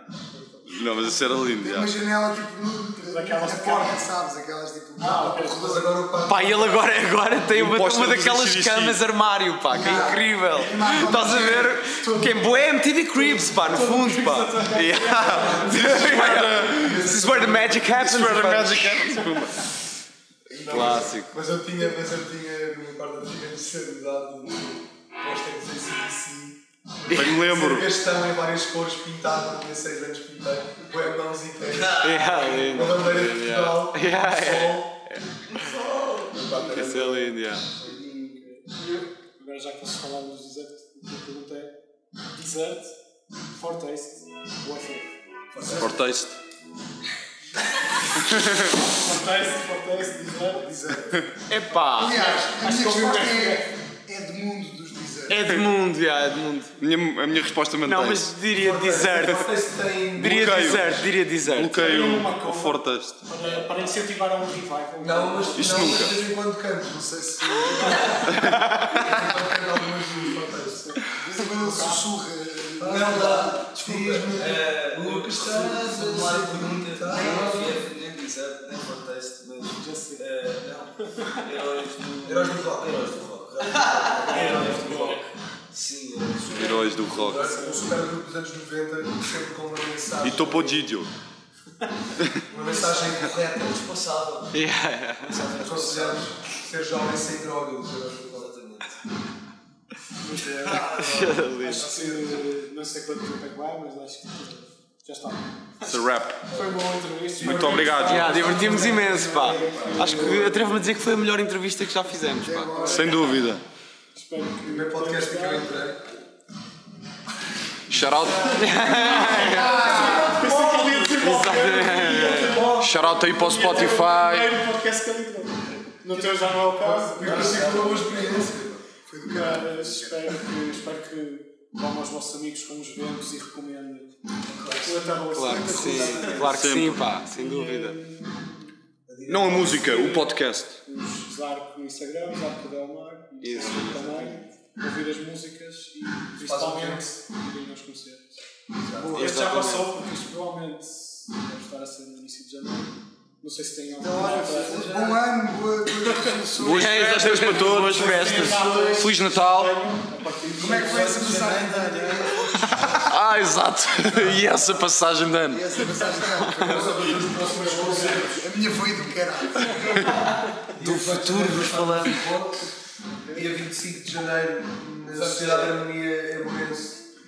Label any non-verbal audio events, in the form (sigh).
Não, mas isso era lindo, já. Uma janela tipo no, Daquelas na de porta, cama. sabes? Aquelas tipo. Ah, ok. Mas agora o quarto. Pá, ele agora, agora tem uma, póster uma dos daquelas ACDC. camas armário, pá, que é incrível. Marco Estás a ver? Quem boa é MTV Cribs, pá, no fundo, pá. (laughs) Yeah. This is where the magic happens. pá. Clássico. Mas eu tinha, mas eu tinha no meu quarto eu tinha necessidade de postem de ACDC. (laughs) Bem me lembro. Gastão em várias cores pintado, 16 anos pintei. Põe mãos inteiras. (laughs) Yeah, Uma lindo. bandeira de Portugal. (laughs) Yeah, Sol. Sol. Isso é lindo, yeah. Agora já que vocês falaram dos desert, o que eu perguntei é desert, fortaste, ou é feio? Cortei-te. Fortaste, fortaste, desert. Epá, Aliás, a minha que um eu questão gosto é, é de mundo dos desertos. Edmundo, é yeah, Edmundo. Minha- a minha resposta mantém-se. Não, mas diria É, desert. (laughs) Vocês têm. Diria Bloqueio. desert, diria desert. Bloqueio o Forteste. Para, para incentivar um revival. Não, mas Isto não, nunca. Mas de vez em quando canto. Não sei (laughs) se. De Não vez em quando ele sussurra. dá. Diz-me. É, O Lucas está a um formular ser perguntas. tá? perguntado. Nem FF, nem Desert, nem Forteste, mas. Já sei. Eh, Não. Heróis do. Heróis do rock. Heróis do rock. Heróis do rock. Sim, heróis do rock. Heróis do rock. Um supergrupo dos anos 90, sempre com uma E mensagem. Topodidio. Uma mensagem correta. Responsável. Yeah. Aconselhamos ser jovem sem drogas. Exatamente. Acho que não sei quanto tempo é que vai, mas acho que já está. It's a rap. Foi uma boa entrevista. Muito obrigado. Yeah, divertimos imenso, pá. Acho que atrevo-me a dizer que foi a melhor entrevista que já fizemos, pá. Sem dúvida. Espero que. O meu podcast que eu entrei. Shoutout. Shoutout aí para o Spotify. Primeiro podcast que eu ligo. No teu já não é o caso. Eu consigo uma boa experiência. Mas espero que, espero que vão aos vossos amigos como os vemos e recomendo. Claro que sim, claro que sim, pá, sem dúvida. Não a música, o podcast. Os Zarco no Instagram, Zarco Delmar, no Isso. Instagram também. Ouvir as músicas e principalmente irem aos concertos. Este já passou, porque isto provavelmente deve estar a ser no início de janeiro. Não sei se tem alguma Então, coisa. Bom ano, boa boa resolução. Boas É, festas para Boas todos. festas. Feliz Natal. Como é que foi essa passagem de é? ano? Ah, exato. (laughs) E essa passagem de ano. E essa passagem de ano? A minha foi do caralho. Do futuro vos falando. Dia 25 de janeiro, na Sociedade de Harmonia em Lourenço.